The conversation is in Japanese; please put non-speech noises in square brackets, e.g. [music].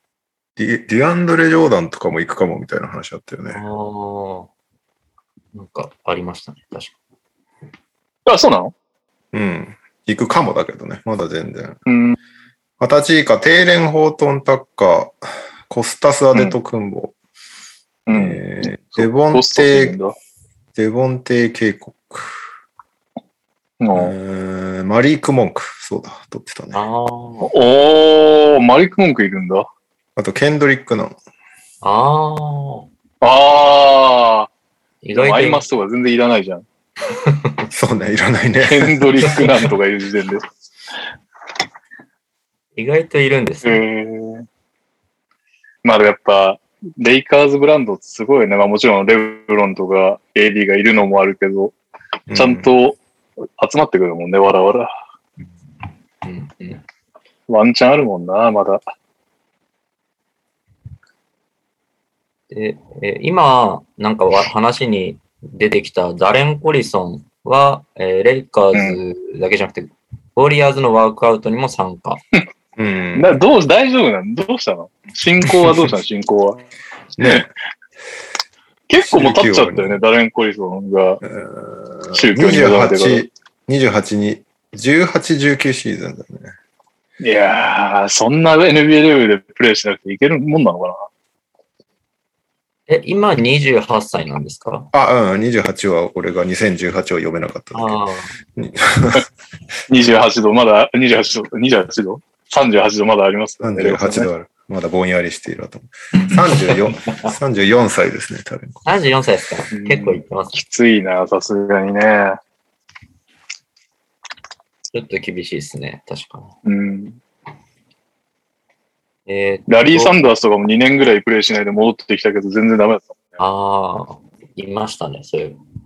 ディディアンドレ・ジョーダンとかも行くかもみたいな話あったよあね。あ。なんか、ありましたね。確かあ、そうなのうん。行くかもだけどね。まだ全然。うん。二十歳以下、テイレン・ホートン・タッカー、コスタス・アデト・クンボ、うん。えーデボンポストテって言うんイ、だデボンテイ・ケイコック、うんえーマリーク・モンク、そうだ、取ってたね。に。おー、マリック・モンクいるんだ。あと、ケンドリック・ナン。ああ。ああ。あ意ー、で外もと。アイマスとか全然いらないじゃん。 [laughs] そうね、いらないね。ヘンドリック・なんとかいる [laughs] 時点で。意外といるんですね。えー、まあでもやっぱ、レイカーズブランドってすごいよね。まあもちろんレブロンとか AD がいるのもあるけど、ちゃんう。と集まってくるもんね、わらわら。うんうんワンチャンあるもんな、まだ。でえー今、なんかわ話に出てきたダレン・コリソンは、えーレイカーズだけじゃなくて、ウォリアーズのワークアウトにも参加。うん。などう、大丈夫なのどうしたの進行はどうしたの進行は。 [laughs] ね。結構もう経っちゃったよね、ダレン・コリソンがえー宗教に目覚めてか28、28に、18、19シーズンだね。ら。いやー、そんな NBA レベルでプレーしなくていけるもんなのかなえ、今28歳なんですかあ、うん、28は俺が2018を読めなかっただけ。ああ、 28度、まだ、28度、28度 ?38 度まだありますね、 38度ある。まだぼんやりしていると思 [laughs] う。34、34歳ですね、タレンコ。 34歳ですかうん結構いってます。きついな、さすがにね。ちょっと厳しいですね。確かうん。に。えーラリー・サンダースとかも2年ぐらいプレイしないで戻ってきたけど、全然ダメだったああ、いましたね、そういう。